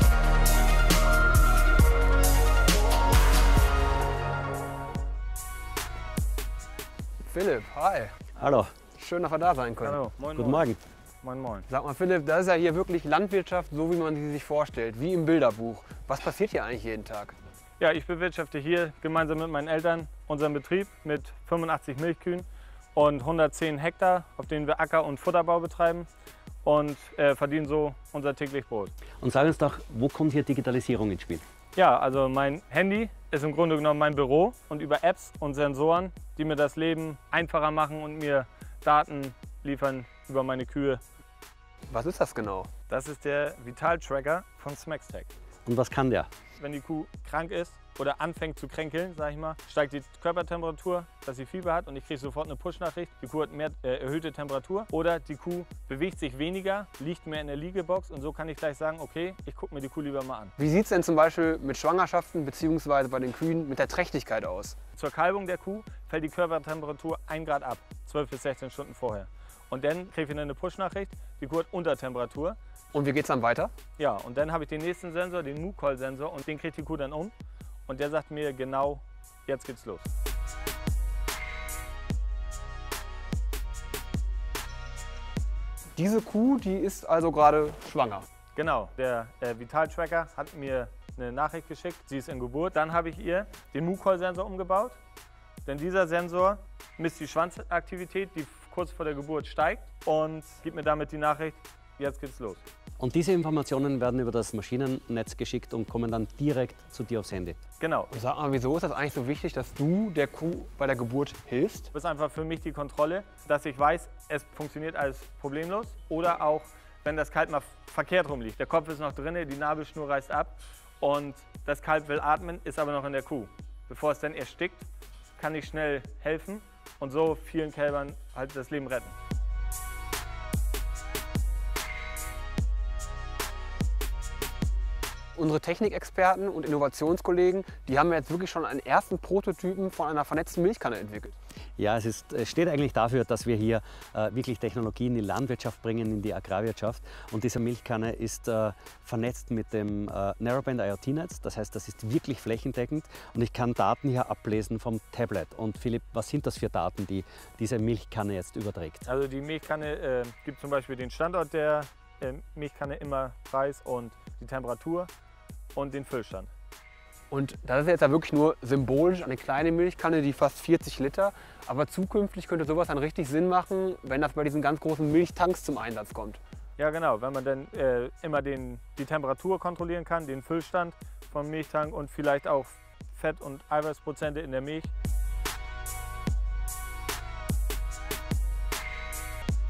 Philipp, hi. Hallo. Schön, dass wir da sein können. Hallo, moin, Guten. Morgen. Moin, moin. Sag mal, Philipp, das ist ja hier wirklich Landwirtschaft, so wie man sie sich vorstellt, wie im Bilderbuch. Was passiert hier eigentlich jeden Tag? Ja, ich bewirtschafte hier gemeinsam mit meinen Eltern unseren Betrieb mit 85 Milchkühen und 110 Hektar, auf denen wir Acker- und Futterbau betreiben und äh, verdienen so unser täglich Brot. Und sag uns doch, wo kommt hier Digitalisierung ins Spiel? Ja, also mein Handy ist im Grunde genommen mein Büro und über Apps und Sensoren, die mir das Leben einfacher machen und mir Daten liefern über meine Kühe. Was ist das genau? Das ist der Vital-Tracker von Smaxtech. Und was kann der? Wenn die Kuh krank ist oder anfängt zu kränkeln, sag ich mal, steigt die Körpertemperatur, dass sie Fieber hat und ich kriege sofort eine Push-Nachricht. Die Kuh hat mehr äh, erhöhte Temperatur oder die Kuh bewegt sich weniger, liegt mehr in der Liegebox und so kann ich gleich sagen, okay, ich gucke mir die Kuh lieber mal an. Wie sieht es denn zum Beispiel mit Schwangerschaften bzw. bei den Kühen mit der Trächtigkeit aus? Zur Kalbung der Kuh fällt die Körpertemperatur 1 Grad ab, 12 bis 16 Stunden vorher. Und dann kriege ich eine Push-Nachricht, die Kuh hat Untertemperatur. Und wie geht es dann weiter? Ja, und dann habe ich den nächsten Sensor, den Mukol-Sensor und den kriegt die Kuh dann um. Und der sagt mir genau, jetzt geht's los. Diese Kuh, die ist also gerade schwanger. Genau, der äh, Vital-Tracker hat mir eine Nachricht geschickt, sie ist in Geburt. Dann habe ich ihr den Mukol-Sensor umgebaut, denn dieser Sensor misst die Schwanzaktivität, die kurz vor der Geburt steigt und gibt mir damit die Nachricht, jetzt geht's los. Und diese Informationen werden über das Maschinennetz geschickt und kommen dann direkt zu dir aufs Handy. Genau, sag mal, wieso ist das eigentlich so wichtig, dass du der Kuh bei der Geburt hilfst? das ist einfach für mich die Kontrolle, dass ich weiß, es funktioniert alles problemlos. Oder auch, wenn das Kalb mal verkehrt rumliegt. Der Kopf ist noch drin, die Nabelschnur reißt ab und das Kalb will atmen, ist aber noch in der Kuh. Bevor es dann erstickt, kann ich schnell helfen und so vielen Kälbern halt das Leben retten. Unsere Technikexperten und Innovationskollegen, die haben jetzt wirklich schon einen ersten Prototypen von einer vernetzten Milchkanne entwickelt. Ja, es, ist, es steht eigentlich dafür, dass wir hier äh, wirklich Technologien in die Landwirtschaft bringen, in die Agrarwirtschaft. Und diese Milchkanne ist äh, vernetzt mit dem äh, Narrowband IoT-Netz. Das heißt, das ist wirklich flächendeckend und ich kann Daten hier ablesen vom Tablet. Und Philipp, was sind das für Daten, die diese Milchkanne jetzt überträgt? Also die Milchkanne äh, gibt zum Beispiel den Standort der äh, Milchkanne immer preis und die Temperatur und den Füllstand. Und das ist jetzt ja wirklich nur symbolisch eine kleine Milchkanne, die fast 40 Liter. Aber zukünftig könnte sowas dann richtig Sinn machen, wenn das bei diesen ganz großen Milchtanks zum Einsatz kommt. Ja genau, wenn man dann äh, immer den, die Temperatur kontrollieren kann, den Füllstand vom Milchtank und vielleicht auch Fett- und Eiweißprozente in der Milch.